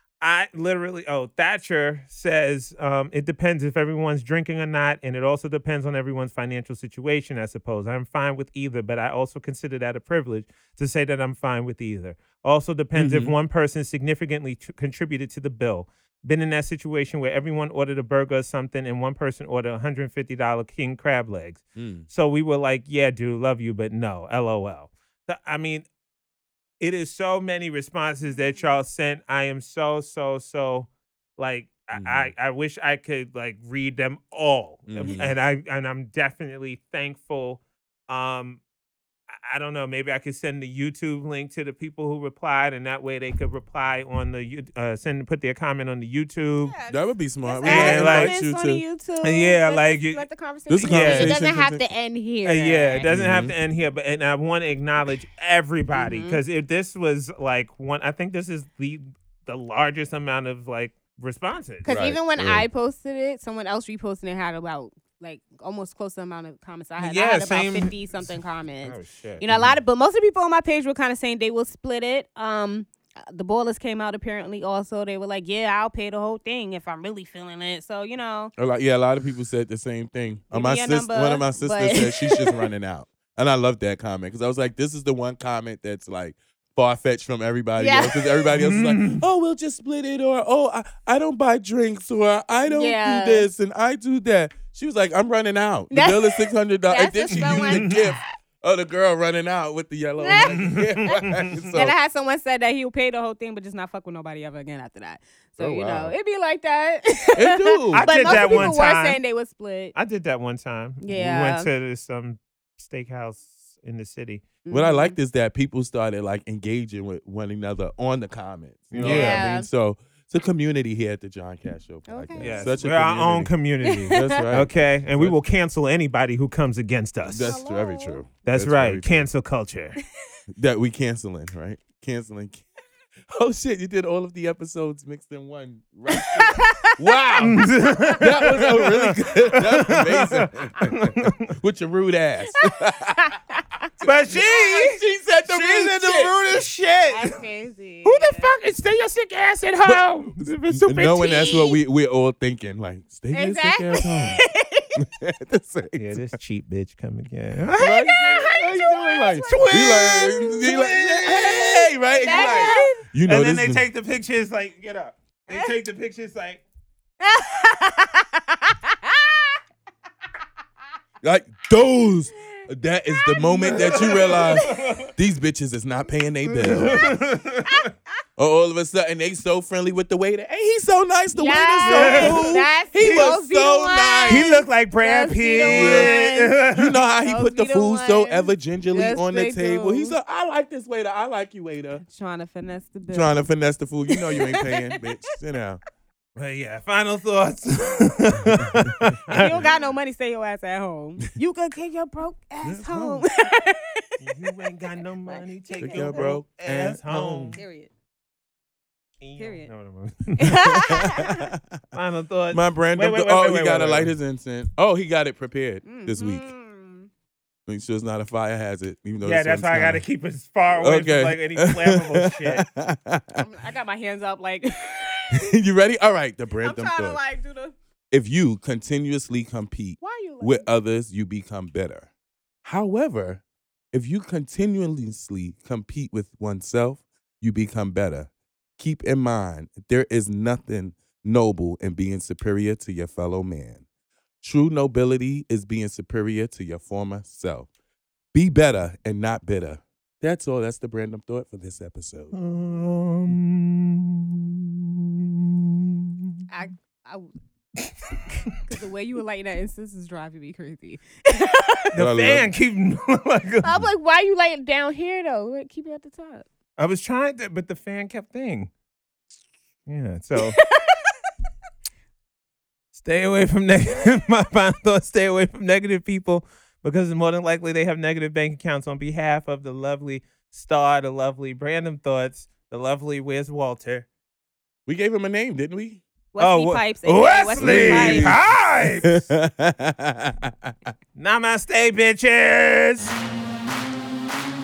I literally, oh, Thatcher says um, it depends if everyone's drinking or not, and it also depends on everyone's financial situation, I suppose. I'm fine with either, but I also consider that a privilege to say that I'm fine with either. Also depends if Mhm. one person significantly tr- contributed to the bill. Been in that situation where everyone ordered a burger or something, and one person ordered $150 king crab legs. Mm. So we were like, yeah, dude, love you, but no, LOL. I mean, it is so many responses that y'all sent. I am so, so, so like I, I, I wish I could like read them all. Um, Mhm. And I and I'm definitely thankful. Um I- I don't know. Maybe I could send the YouTube link to the people who replied, and that way they could reply on the uh, send put their comment on the YouTube. That would be smart. We add gotta Yeah, like- you on to. the YouTube. Yeah, Let like this- you- let the This conversation. is a go. It doesn't have to end here. Uh, yeah, it doesn't have Mhm. to end here, but and I want to acknowledge everybody because if this was like one, I think this is the the largest amount of like responses. Because Right, even when yeah. I posted it, someone else reposted it had about like almost close to the amount of comments I had. I Yeah, had about same- fifty something comments. Oh shit! You know, a lot of, but most of the people on my page were kind of saying they will split it. Um, the boilers came out apparently also. They were like, "Yeah, I'll pay the whole thing if I'm really feeling it." So you know, A lot, yeah, a lot of people said the same thing. Uh, my sis, one of my sisters but- said she's just running out, and I love that comment because I was like, this is the one comment that's like far fetched from everybody Yeah. else because everybody else is like, oh, we'll just split it, or oh, I, I don't buy drinks, or I don't Yeah. do this and I do that. She was like, I'm running out. The bill is six hundred dollars. And that's then just she used the gift of the girl running out with the yellow. money. so, then I had someone said that he'll pay the whole thing, but just not fuck with nobody ever again after that. So Oh, you wow. know, it'd be like that. It do. I but did most that people one were time. saying they would split. I did that one time. we Yeah. went to this um steakhouse in the city. What I Mhm. liked is that people started like engaging with one another on the comments. You know what I Yeah. mean? So it's a community here at the John Cash Show podcast. Okay. Yes, Such we're our own community. community. That's right. okay, and we will cancel anybody who comes against us. That's Hello. very true. That's, very right. true. Cancel culture. That we canceling, right? Canceling. Oh shit! You did all of the episodes mixed in one. Right wow, mm. that was a really good. That's amazing. With your rude ass. but she, she said the she's rude in the shit. rudest shit. That's crazy. Who the fuck is stay your sick ass at home? Super Knowing that's what tea. we we're all thinking. Like, stay your sick ass home. At the same Yeah, this cheap bitch come again. Right? How you doing? Like, he like, he like, hey, right? And you like, you know and then they is- take the pictures like, get up. They eh? take the pictures like Like those. That is the moment that you realize these bitches is not paying their bill. or all of a sudden they so friendly with the waiter. Hey, he's so nice. The Yes, waiter's so cool. that's he was to be the so nice. he looked like Brad Just Pitt. You know how he Those put the be the food so ones. ever gingerly Yes, on the table. do. He's like, I like this waiter. I like you, waiter. Trying to finesse the bill. Trying to finesse the food. You know you ain't paying, bitch. Sit down. But yeah, final thoughts. If you don't got no money, stay your ass at home. You could take your broke ass Yes, home. you ain't got no money, take, Take your, your broke broke ass ass home. home. Period. Period. No, no, no. final thoughts. My brand. Wait, wait, wait, oh, wait, he wait, got wait, to light his incense. Oh, he got it prepared this week. Mm-hmm. Make sure it's not a fire hazard, even though yeah, that's one's why I got to keep it as far away Okay. from like any flammable shit. I'm- I got my hands up like you ready? All right, the I'm brand. trying to like do the. if you continuously compete Why you like, with others, you become better. However, if you continuously compete with oneself, you become better. Keep in mind, there is nothing noble in being superior to your fellow man. True nobility is being superior to your former self. Be better and not bitter. That's all. That's the random thought for this episode. Um, Mm-hmm. I, I, because the way you were lighting that incense is driving me crazy. The love fan it. keep like a- I'm uh, like, why you light it down here though? Like, Keep it at the top. I was trying to, but the fan kept thing. Yeah, so stay away from negative. My final thought: stay away from negative people because it's more than likely they have negative bank accounts. On behalf of the lovely Star, the lovely Brandon Thoughts, the lovely Where's Walter? We gave him a name, didn't we? Wesley oh, Wha- Pipes. aka Wesley Pipes. Pipes. Namaste, bitches.